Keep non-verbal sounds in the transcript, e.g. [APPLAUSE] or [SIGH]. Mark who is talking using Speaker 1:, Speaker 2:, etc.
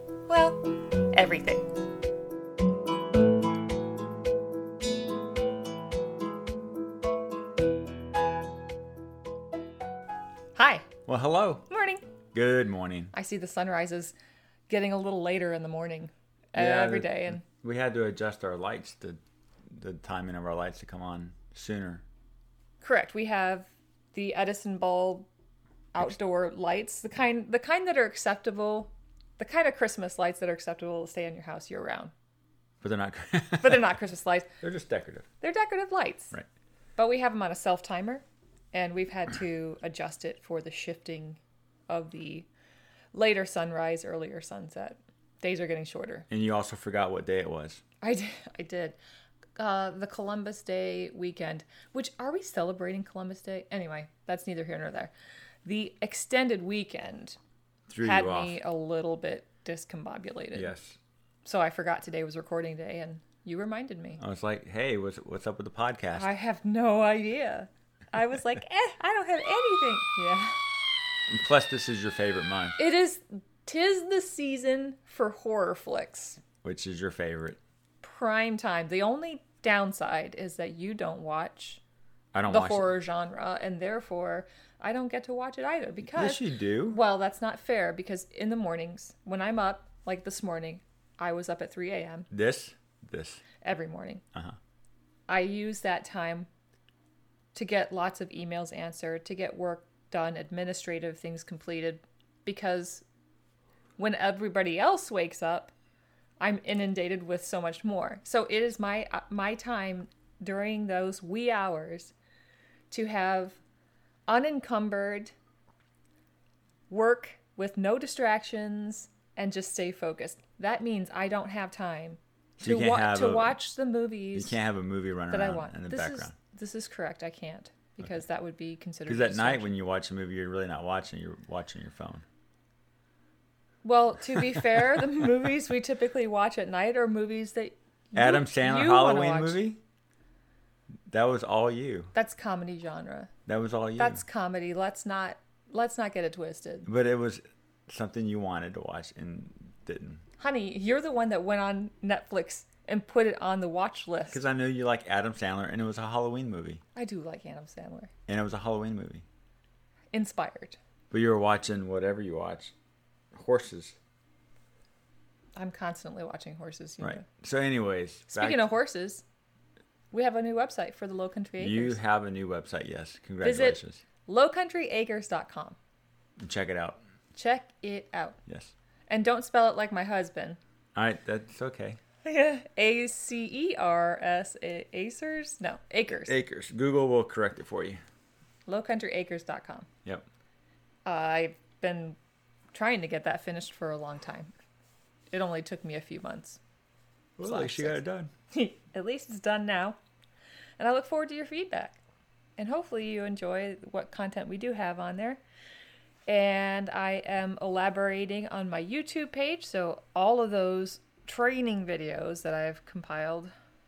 Speaker 1: well, everything. Hi,
Speaker 2: Well, hello.
Speaker 1: morning.
Speaker 2: Good morning.
Speaker 1: I see the sunrises getting a little later in the morning
Speaker 2: Yeah,
Speaker 1: Uh, every
Speaker 2: the-
Speaker 1: day, and
Speaker 2: We had to adjust our lights to the timing of our lights to come on sooner.
Speaker 1: Correct. We have the Edison bulb outdoor lights, the kind the kind that are acceptable, the kind of Christmas lights that are acceptable to stay in your house year round.
Speaker 2: But they're not.
Speaker 1: But they're not Christmas lights.
Speaker 2: [LAUGHS] they're just decorative,
Speaker 1: They're decorative lights.
Speaker 2: right?
Speaker 1: But we have them on a self timer and we've had to adjust it for the shifting of the later sunrise, earlier sunset. Days are getting shorter.
Speaker 2: And you also forgot what day it was.
Speaker 1: I did. [LAUGHS] I did. Uh, the Columbus Day weekend, which are we celebrating Columbus Day? Anyway, that's neither here nor there. The extended weekend
Speaker 2: Threw
Speaker 1: had
Speaker 2: you off.
Speaker 1: me uh, a little bit discombobulated.
Speaker 2: Yes.
Speaker 1: So I forgot today was recording day and you reminded me.
Speaker 2: I was like, "Hey, what's what's up with the podcast?"
Speaker 1: I have no idea. I was like, [LAUGHS] eh, I don't have anything. Yeah.
Speaker 2: And plus, this is your favorite month,
Speaker 1: It is, tis the season for horror flicks.
Speaker 2: which is your favorite.
Speaker 1: Prime time. The only downside is that you don't watch
Speaker 2: Oh, I don't
Speaker 1: the
Speaker 2: watch.
Speaker 1: horror genre, and therefore I don't get to watch it either. Because
Speaker 2: Yes, you do.
Speaker 1: well, that's not fair. Because in the mornings when I'm up, like this morning, I was up at 3 a.m.
Speaker 2: This, this.
Speaker 1: every morning.
Speaker 2: Uh-huh.
Speaker 1: I use that time to get lots of emails answered, to get work done, administrative things completed, because when everybody else wakes up, I'm inundated with so much more. So it is my uh, my time during those wee hours to have unencumbered work with no distractions and just stay focused. That means I don't have time
Speaker 2: So you
Speaker 1: to,
Speaker 2: can't
Speaker 1: wa-
Speaker 2: have
Speaker 1: to
Speaker 2: a-
Speaker 1: watch the
Speaker 2: You
Speaker 1: movies
Speaker 2: can't have a movie running
Speaker 1: that I
Speaker 2: around
Speaker 1: want.
Speaker 2: Um, in the
Speaker 1: this
Speaker 2: background.
Speaker 1: is this is correct. I can't because that would be considered.
Speaker 2: Because at night,
Speaker 1: distraction.
Speaker 2: when you watch a movie, you're really not watching. You're watching your phone.
Speaker 1: Well, to
Speaker 2: [LAUGHS]
Speaker 1: be fair, the movies we typically watch at night are movies that
Speaker 2: Adam Sandler
Speaker 1: you wanna watch.
Speaker 2: Halloween movie. That was all you.
Speaker 1: that's comedy genre.
Speaker 2: That was all you.
Speaker 1: That's comedy. Let's not let's not get it twisted.
Speaker 2: But it was something you wanted to watch and didn't.
Speaker 1: Honey, you're the one that went on Netflix and put it on the watch list.
Speaker 2: Because I knew you like Adam Sandler and it was a Halloween movie.
Speaker 1: I do like Adam Sandler.
Speaker 2: And it was a Halloween movie.
Speaker 1: Inspired.
Speaker 2: But you were watching whatever you watch. Horses.
Speaker 1: I'm constantly watching horses. You
Speaker 2: Right.
Speaker 1: Know.
Speaker 2: So anyways,
Speaker 1: Speaking of horses, we have a new website for the Low Country
Speaker 2: you
Speaker 1: Acres.
Speaker 2: have a new website, yes. Congratulations.
Speaker 1: Lowcountryacres.com.
Speaker 2: Check it out.
Speaker 1: Check it out.
Speaker 2: Yes.
Speaker 1: And don't spell it like my husband. [LAUGHS]
Speaker 2: All right, that's okay.
Speaker 1: A C E R S A Acers? No, Acres.
Speaker 2: Acres. Google will correct it for you.
Speaker 1: Lowcountryacres.com.
Speaker 2: Yep.
Speaker 1: Uh, I've been trying to get that finished for a long time. It only took me a few months.
Speaker 2: Well,
Speaker 1: Slash
Speaker 2: at least you got
Speaker 1: six.
Speaker 2: it done.
Speaker 1: [LAUGHS] At least it's done now. And I look forward to your feedback. And hopefully you enjoy what content we do have on there. And I am elaborating on my YouTube page. So all of those training videos that I've compiled